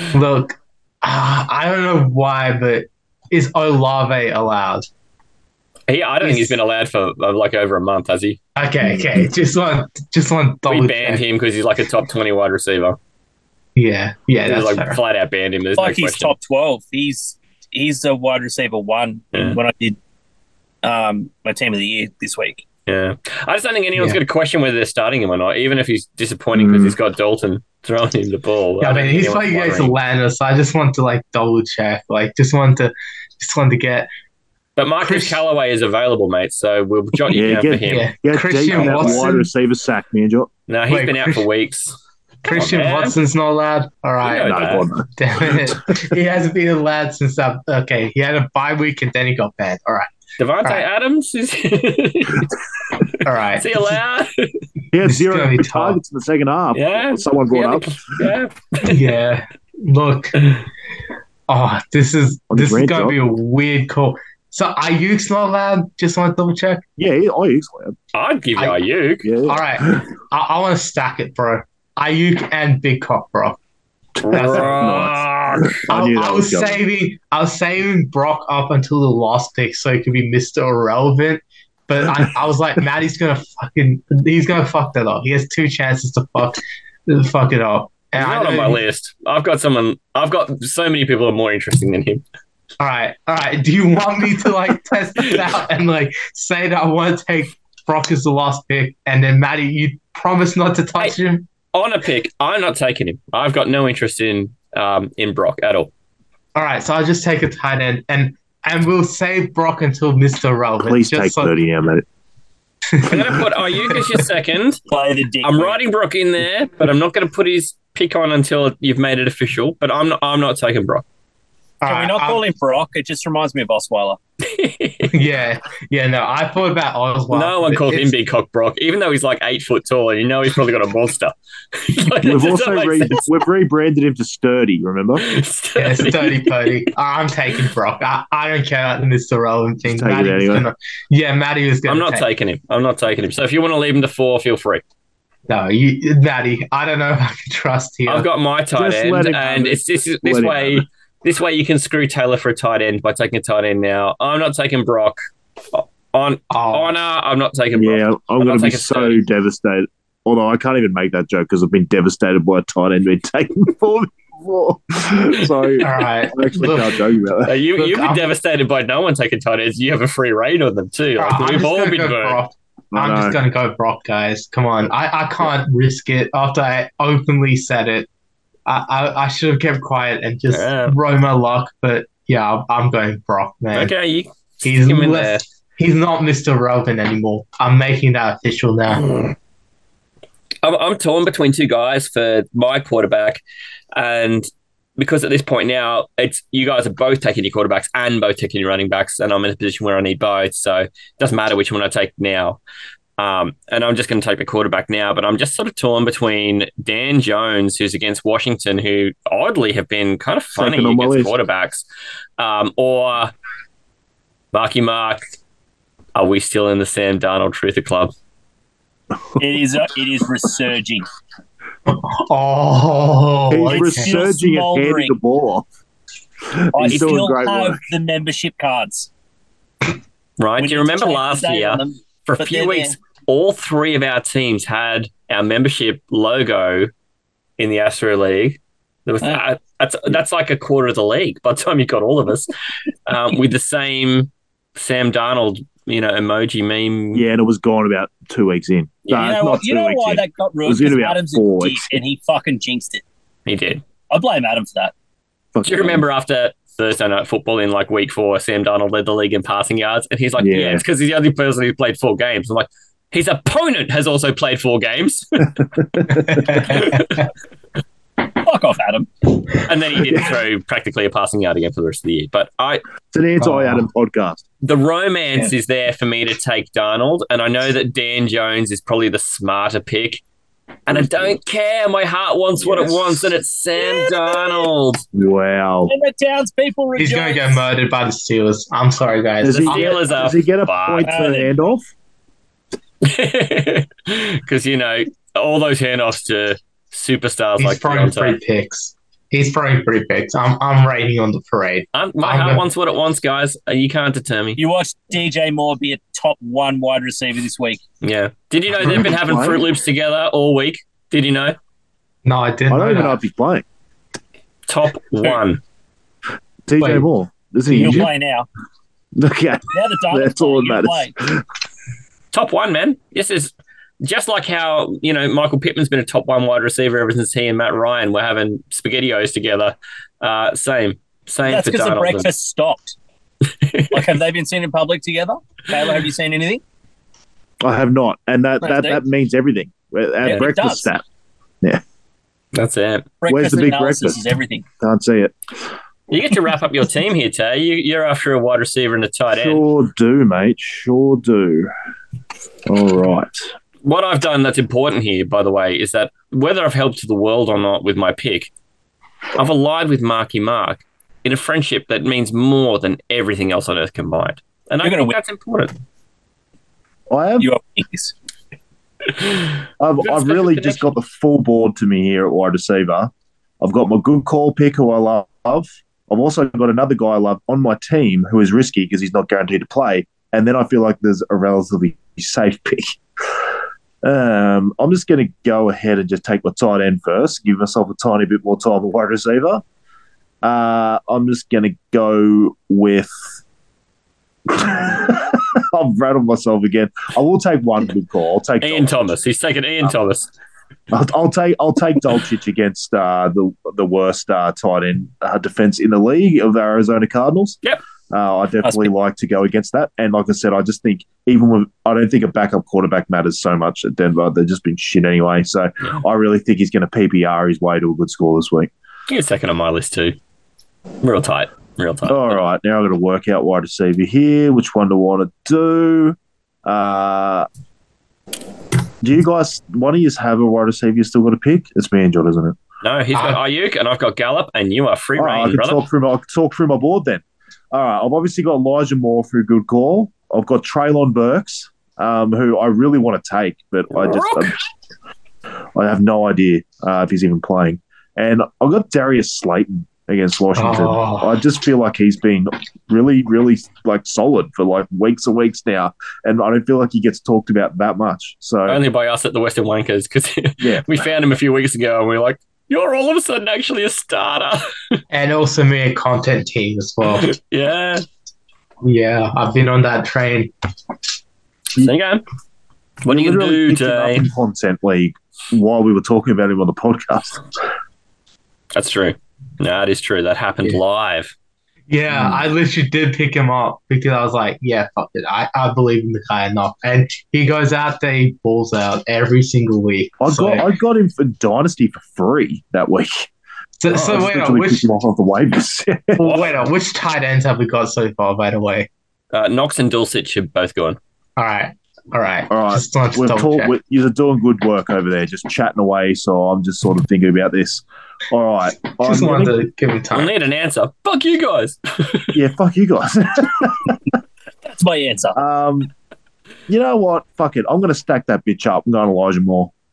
Look, Ah, uh, I don't know why, but is Olave allowed? He, I don't think he's been allowed for uh, like over a month, has he? Okay, okay. Just one, just one. we double banned check. him because he's like a top twenty wide receiver. Yeah, yeah. They, That's like fair. flat out banned him. There's like no he's question. top twelve. He's he's a wide receiver one Yeah. when I did um my team of the year this week. Yeah, I just don't think anyone's Yeah. going to question whether they're starting him or not, even if he's disappointing because Mm. he's got Dalton throwing him the ball. Yeah, I mean, don't he's think like anyone's guys wondering. Atlanta, so I just want to like double check. Like, just want to, just want to get But Marcus Chris- Callaway is available, mate. So we'll jot you Yeah, down get- for him. yeah. Yeah, deep in Christian that wide Watson. receiver sack, man. Joe. No, he's Wait, been out Chris- for weeks. Christian man. Watson's not allowed. All right, Yeah, no. No, God, no. damn it. he hasn't been allowed since that. Okay, he had a bye week and then he got banned. All right, Devontae Right. Adams is, is all right. he allowed? He had It's gonna zero be tough. targets in the second half. Yeah. Someone brought up. Yeah. yeah. Look. Oh, this is On this his is red gonna dot. be a weird call. So Ayuk's not allowed. Just want to double check. Yeah, he, oh, he's loud. I'd give you I- Ayuk. Yeah. All right, I, I want to stack it, bro. Ayuk and Big Cock, bro. Rock. I, I knew I that was was coming. saving I was saving Brock up until the last pick so it could be Mr. Irrelevant. But I, I was like, Maddie's gonna fucking he's gonna fuck that up. He has two chances to fuck to fuck it up. He's And I not on know- my list. I've got someone. I've got so many people are more interesting than him. All right, all right. Do you want me to like test this out and like say that I want to take Brock as the last pick, and then Maddie, you promise not to touch him? On a pick, I'm not taking him. I've got no interest in um, in Brock at all. All right, so I'll just take a tight end, and and we'll save Brock until Mister Relevant. Please just take so- 30 now, mate. I'm going to put Ayuk as your second. Play the dick. I'm writing Brock in there, but I'm not going to put his pick on until you've made it official. But I'm not. I'm not taking Brock. All Can we right, not I'm- call him Brock? It just reminds me of Osweiler. Yeah, yeah. No, I thought about Oswald. no one calls him It's- Big Cock Brock, even though he's like eight foot tall, and you know he's probably got a monster. Like, it We've doesn't also make re- we've rebranded him to Sturdy, remember? sense. Yeah, it's dirty putty. I'm taking Brock. I, I don't care about the Mr. Relevant thing. Just take it Maddie was anyway. gonna- yeah, Maddie was going I'm not taking him. I'm not taking him. So if you want to leave him to four, feel free. No, you, Maddie, I don't know if I can trust you. I've got my tight Just end, let him have and it. it's this is- Let this him way. have This way, you can screw Taylor for a tight end by taking a tight end now. I'm not taking Brock. On oh, honor, I'm not taking Brock. Yeah, I'm going I'll to be take a so Sturdy. devastated. Although I can't even make that joke because I've been devastated by a tight end being taken for me before. So all I right. actually Look, can't joke about that. Uh, you, Look, you've been I'm- devastated by no one taking tight ends. You have a free reign on them too. Like, I'm we've just all gonna been go burned. Brock. I I'm know. just gonna go Brock, guys. Come on, I, I can't risk it after I openly said it. I I, I should have kept quiet and just Yeah. roll my luck, but yeah, I'm, I'm going Brock, man. Okay, you He's stick him in there. less- He's not Mr. Relevant anymore. I'm making that official now. Mm. I'm, I'm torn between two guys for my quarterback, and because at this point now it's you guys are both taking your quarterbacks and both taking your running backs, and I'm in a position where I need both, so it doesn't matter which one I take now. Um, and I'm just going to take the quarterback now, but I'm just sort of torn between Dan Jones, who's against Washington, who oddly have been kind of funny Second on my against list. quarterbacks, um, or Marky Mark. Are we still in the Sam Darnold Truther Club? It is uh, it is resurging. Oh, He's okay. res- still resurging and handing smouldering. the ball off. I He's doing still great have work. the membership cards. Right? We Do you need to remember change the last date year? on them, for a but few they're weeks, there. all three of our teams had our membership logo in the Astro League. There was, Yeah. uh, that's that's like a quarter of the league by the time you got all of us um, with the same Sam Darnold, you know, emoji meme. Yeah, and it was gone about two weeks in. No, you know, not what- you two know weeks why in. that got It ruined? was gonna Because be about Adam's four a dick weeks. and he fucking jinxed it. He did. I blame Adam for that. Fuck Do you it. remember after Thursday night football in like week four, Sam Darnold led the league in passing yards, and he's like, "Yeah, Yeah. it's because he's the only person who played four games." I'm like, his opponent has also played four games, Fuck off, Adam. and then he didn't throw practically a passing yard again for the rest of the year. But I, It's an anti-Adam podcast. the romance is there for me to take Darnold, and I know that Dan Jones is probably the smarter pick. And I don't care. My heart wants what it Yes. wants, and it's Sam Darnold. Wow. And the townspeople rejoice. He's gonna get murdered by the Steelers. I'm sorry, guys. Does The he, get, Steelers are does he get a fucked. point for the handoff? Because you know all those handoffs to superstars He's like throwing Deontay. free picks. He's throwing pretty picks. I'm I'm rating on the parade. I'm, my I'm heart gonna- wants what it wants, guys. and You can't deter me. You watched DJ Moore be a top one wide receiver this week. Yeah. Did you know they've been having Why? Fruit Loops together all week? Did you know? No, I I didn't. don't know even know that. if he's playing. Top one. TJ Wait. Moore. Is he You'll injured? play now. Okay, Now the Diamonds that's all play, that you play. matters. Top one, man. This is just like how, you know, Michael Pittman's been a top one wide receiver ever since he and Matt Ryan were having SpaghettiOs together. Uh, same. Same That's for because the Donaldson. breakfast stopped. like, have they been seen in public together? Taylor, have you seen anything? I have not, and that Right, that, they- that means everything. Our it breakfast does. stat That's it. Breakfast the big analysis breakfast? is everything. can't see it. You get to wrap up your team here, Tay. You, you're after a wide receiver and a tight end. Sure do, mate. Sure do. All right. What I've done that's important here, by the way, is that whether I've helped the world or not with my pick, I've allied with Marky Mark in a friendship that means more than everything else on earth combined. And I You're gonna think win. that's important. I have. You are wings. I've, Good I've special really connection. just got the full board to me here at wide receiver. I've got my good call pick who I love. I've also got another guy I love on my team who is risky because he's not guaranteed to play. And then I feel like there's a relatively safe pick. Um, I'm just going to go ahead and just take my tight end first, give myself a tiny bit more time at wide receiver. Uh, I'm just going to go with. I've rattled myself again. I will take one good call. I'll take Ian Dolphins. Thomas. He's taken Uh, Ian Thomas. I'll, I'll take I'll take Dolchich against uh, the the worst uh, tight end uh, defense in the league of the Arizona Cardinals. Yep. uh, I definitely pick. like to go against that. And like I said, I just think even with I don't think a backup quarterback matters so much at Denver. They've just been shit anyway. So Yeah. I really think he's going to PPR his way to a good score this week. He's second on my list too. Real tight. Real tight. All right, now I've got to work out wide receiver here. Which one do I want to do? Uh, do you guys? One of you have a wide receiver you still got to pick? It's Manjot, isn't it? No, he's got Ah. Ayuk and I've got Gallup and you are free All right, Oh, I reign, can brother. talk through my I can talk through my board then. All right, I've obviously got Elijah Moore for a good call. I've got Traylon Burks, um, who I really want to take, but I just I'm- i have no idea uh, if he's even playing. And I've got Darius Slayton against Washington. Oh. I just feel like he's been really, really like solid for like weeks and weeks now, and I don't feel like he gets talked about that much. So Only by us at the Western Wankers because yeah, we found him a few weeks ago and we are like, you're all of a sudden actually a starter. And also me a content team as well. yeah. Mm. yeah, I've been on that train. So you go. What are you going to do literally picked him up today? in content league while we were talking about him on the podcast. That's true. No, it is true. That happened Yeah. live. Mm. Yeah, I literally did pick him up because I was like, yeah, fuck it. I, I believe in the guy enough. And he goes out there, he balls out every single week. I so, got I got him for Dynasty for free that week. so, so I Oh, just wait, on, literally picked Oh, which, oh, him off of the waivers. wait on, which tight ends have we got so far, by the way? Uh, Knox and Dulcich have both gone. All right. All right. All right, Just want to We've double talked. check. we- You're doing good work over there, just chatting away. So I'm just sort of thinking about this. All right, um, Just I'm wanted gonna- to give him We'll time. need an answer. Fuck you guys. yeah, fuck you guys. That's my answer. um, you know what? Fuck it. I'm going to stack that bitch up. I'm going Elijah Moore.